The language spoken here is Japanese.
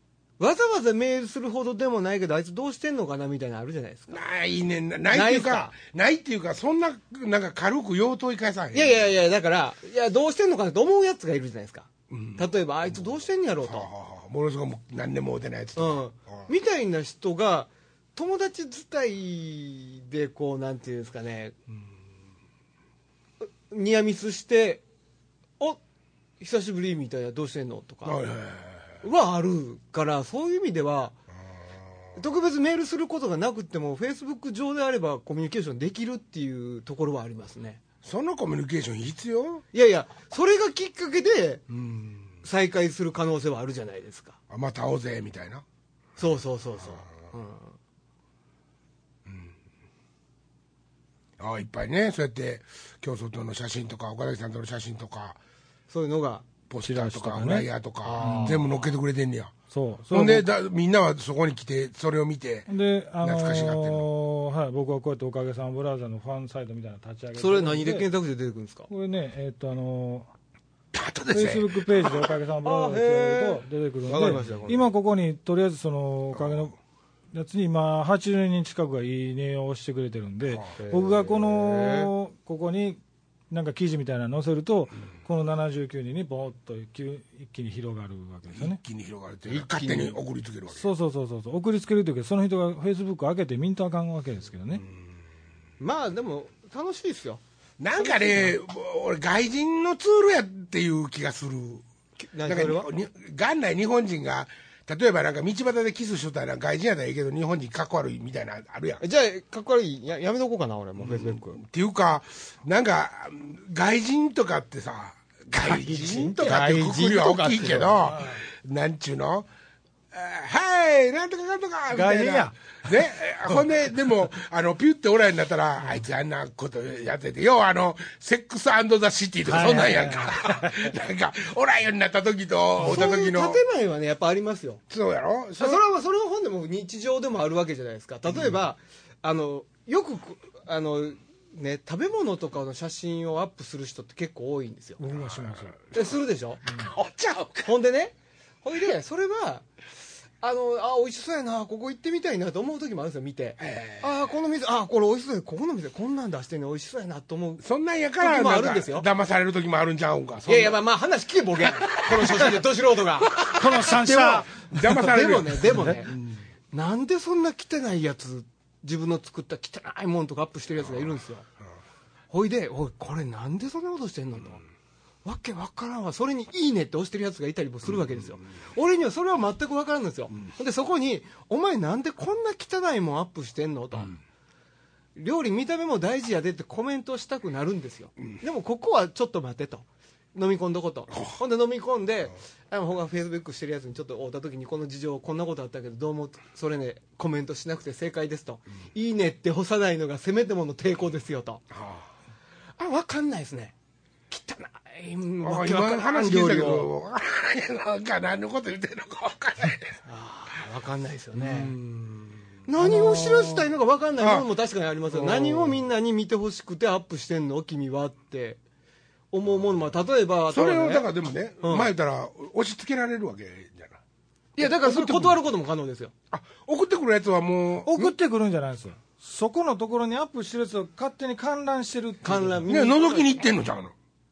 わざわざメールするほどでもないけどあいつどうしてんのかなみたいなのあるじゃないですかないねんな。ないっていうか、ないっていうか、そんな、なんか軽く用途い返さへん。いやいやいや、だから、いや、どうしてんのかなと思うやつがいるじゃないですか。例えば、あいつどうしてんのやろうはあはと。あはあものすごく何年も会うてないやつうと。ん。みたいな人が、友達伝いで、こう、なんていうんですかね、ニアミスして、お久しぶりみたいな、どうしてんのとはいか、はいはいはいはあるから、そういう意味では、特別メールすることがなくても、Facebook 上であればコミュニケーションできるっていうところはありますね。そのコミュニケーション必要いやいや、それがきっかけで、再会する可能性はあるじゃないですか。あまた会おうぜ、みたいな。そうそうそうそう。ああ、いっぱいね、そうやって、競争との写真とか、岡崎さんとの写真とか、そういうのが、ポスターとチラシか、とかねフライヤーとか、全部載っけてくれてんねや。そうそれほはんでだみんなはそこに来てそれを見てで、あのー懐かしがってるはい、僕はこうやって「おかげさんブラザー」のファンサイトみたいなの立ち上げてそれ何で検索して出てくるんですかこれねえっとあのあとフでェイスすねブックページで「おかげさんブラザー」ってやると出てくるわかりましたのこでれ今ここにとりあえずそのおかげのやつに今80人近くが「いいね」を押してくれてるんで僕がこのここになんか記事みたいなの載せるとこの79人にぼーっと一気一気に広がるわけですよね一気に広がるっていうか勝手に送りつけるわけそうそうそうそうそう送りつけるときはその人がフェイスブック開けて見んとあかんわけですけどね、まあでも、楽しいですよ。なんかね俺外人のツールやっていう気がするな何んかそれはに元来日本人が例えばなんか道端でキスしとったら外人やったらええけど日本人かっこ悪いみたいなのあるやんっじゃあ、かっこ悪い、ややめとこうかな、俺も、Facebook。ていうかなんか外人とかってさ外人とかってくくりは大きいけどなんちゅうのあはい、なんとかなんとかみたいな。外人やね、ほんで、でも、あの、ピュっておらんになったら、あいつあんなことやってて、要はあの、セックスザ・シティとかそんなんやんか。 なんか、おらんようになった時と、おったそういう建時の。前はね、やっぱありますよ。そうやろそれは、それは本でも日常でもあるわけじゃないですか。例えば、あの、よくこ、あの、ね、食べ物とかの写真をアップする人って結構多いんですよ。僕はしますえするでしょおっちゃうか。ほんでね、ほいで、それは、あの、あ、美味しそうやな、ここ行ってみたいなと思う時もあるんですよ、見て。あ、この店、あ、これ美味しそうや、ここの店、こんなん出してんの美味しそうやなと思う。そんなんやから、時もなあんかるんですよ騙される時もあるんちゃうんか。そんないやいや、まあ、まあ、話聞け、ボケ。この初心者、ど素人が。この三者騙されでるよもね、でもね、なんでそんな汚いやつ、自分の作った汚いもんとかアップしてるやつがいるんですよ。ほいで、おい、これなんでそんなことしてんのと。わけわからんわそれに「いいね」って押してるやつがいたりもするわけですよ、俺にはそれは全くわからんのですよ、でそこに「お前なんでこんな汚いもんアップしてんの?」と、料理見た目も大事やで」ってコメントしたくなるんですよ、でもここはちょっと待てと飲み込んどことほんで飲み込んであのほかフェイスブックしてるやつにちょっと会った時にこの事情こんなことあったけどどうもそれねコメントしなくて正解ですと「いいね」って干さないのがせめてもの抵抗ですよとあわかんないですね汚いうんあわけわ今のからん話聞いたけ料理をど わからんなんか何のこと言ってるのか分からないあわかんないですよね何を知らせたいのかわかんないものも確かにありますよ何をみんなに見てほしくてアップしてんの君はって思うものも例えばそれをねだからでもね、うん前言ったら押し付けられるわけじゃないいやだからそれ断ることも可能ですよあ送ってくるやつはもう送ってくるんじゃないんですよそこのところにアップしてるやつを勝手に観覧してるっていう観覧見ねに覗きに行ってんのちゃうの